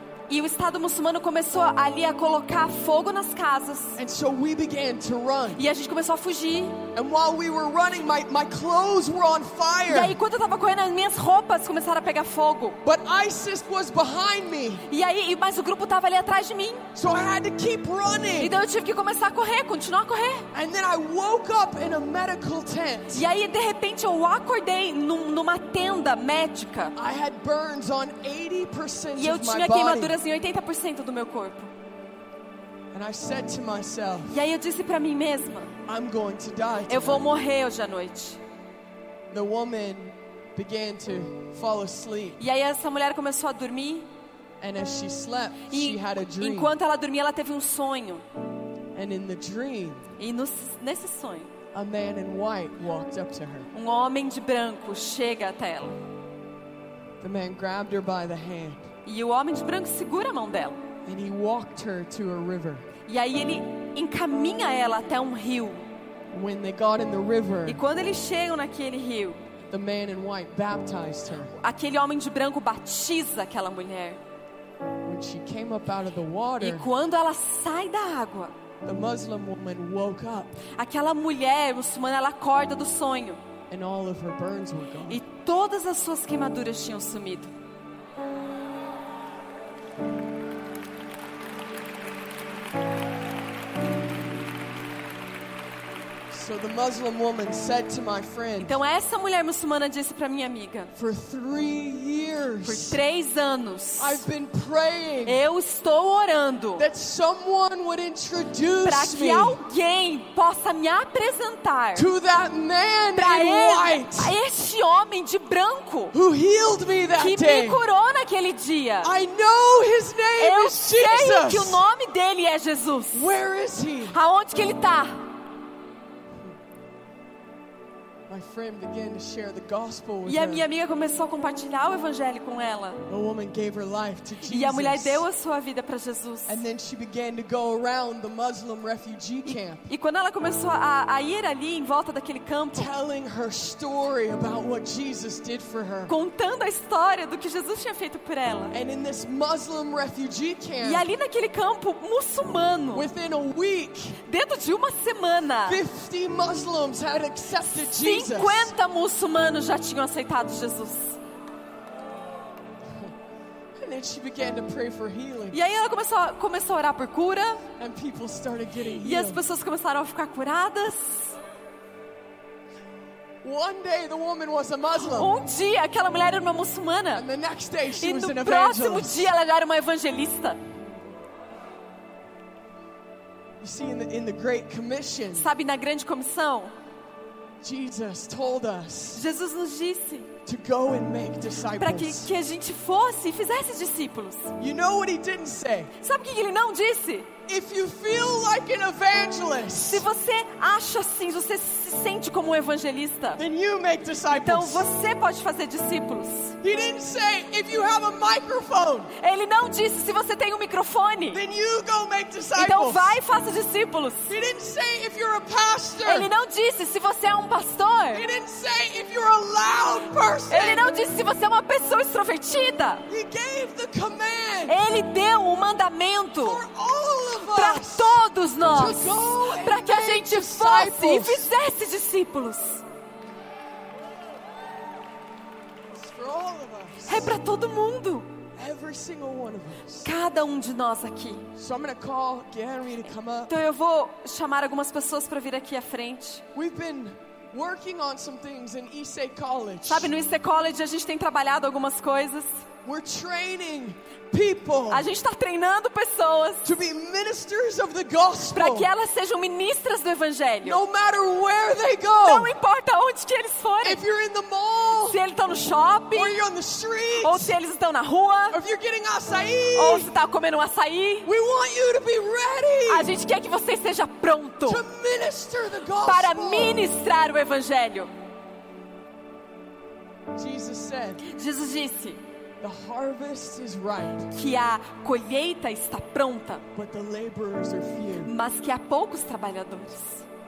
E o Estado muçulmano começou ali a colocar fogo nas casas. And so we began to run. E a gente começou a fugir. And while we were running, my, my clothes were on E aí, fire. quando eu tava correndo, as minhas roupas começaram a pegar fogo. But ISIS was behind me. E aí, mas o grupo tava ali atrás de mim. So I had to keep running. Então eu tive que começar a correr, continuar a correr. And then I woke up in a medical tent. E aí, de repente, eu acordei num- numa tenda médica. I had burns on 80% E eu tinha queimaduras em 80% do meu corpo. And I said to myself, E aí eu disse pra mim mesma: I'm going to die. eu vou tonight." morrer hoje à noite. The woman began to fall asleep. E aí essa mulher começou a dormir. And as she slept, E she had a dream. enquanto ela dormia, ela teve um sonho. And in the dream, E no- nesse sonho, a man in white walked up to her. um homem de branco chega até ela. The man grabbed her by the hand E o homem de branco segura a mão dela. and he walked her to a river. E aí ele encaminha ela até um rio. When they got in the river, E quando eles chegam naquele rio, the man in white baptized her. aquele homem de branco batiza aquela mulher. When she came up out of the E water, quando ela sai da água, the Muslim woman woke up aquela mulher muçulmana ela acorda do sonho e todas as suas queimaduras tinham sumido. Então essa mulher muçulmana disse para minha amiga: For three por years, três anos I've been praying eu estou orando that someone would para que me alguém possa me apresentar para este homem de branco who healed me that que me day. curou naquele dia. I know his name Eu is sei que o Jesus. nome dele é Jesus. Where is he? Aonde que ele está? E a minha amiga começou a compartilhar o evangelho com ela. The woman gave her life to E a mulher Jesus. deu a sua vida para Jesus. And then she began to go around the Muslim refugee camp, E quando ela começou a, a ir ali em volta daquele campo, telling her story about what Jesus did for her. contando a história do que Jesus tinha feito por ela. And in this Muslim refugee E camp, ali naquele campo muçulmano, within a week, dentro de uma semana, 50 Muslims had accepted Jesus. 50 muçulmanos já tinham aceitado Jesus. E aí ela começou, a- começou a orar por cura, e as pessoas começaram a ficar curadas. One day the woman was a Muslim. Um dia aquela mulher era uma muçulmana, e no próximo dia ela era uma evangelista. Sabe, na grande comissão, Jesus told us Jesus nos disse to go and make para que, que a gente fosse e fizesse discípulos. You know what he didn't say? Sabe o que ele não disse? If you feel like an evangelist, Se você acha assim, você se sente como um evangelista, então você pode fazer discípulos. He didn't say if you have a microphone, Ele não disse se você tem um microfone, então vai e faça discípulos. He didn't say if you're a pastor. Ele não disse se você é um pastor. He didn't say if you're a loud person. Ele não disse se você é uma pessoa extrovertida. He gave the command Ele deu um mandamento para todos nós, para que a gente fosse e disciples. Fizesse discípulos. É para todo mundo, cada um de nós aqui. So I'm going to call Gary to come up. Então eu vou chamar algumas pessoas para vir aqui à frente. We've been working on some things in Issei College. Sabe, no IC College a gente tem trabalhado algumas coisas. We're training people A gente está treinando pessoas para que elas sejam ministras do Evangelho. No matter where they Não go. importa onde que eles forem. If you're in the mall, Se eles estão no shopping, or you're on the street, ou se eles estão na rua, or if you're getting açaí, ou se está comendo um açaí. we want you to be A ready gente quer que você esteja pronto to minister the gospel. para ministrar o Evangelho. Jesus said, Jesus disse The harvest is ripe, que a colheita está pronta, but the laborers are few. mas que há poucos trabalhadores.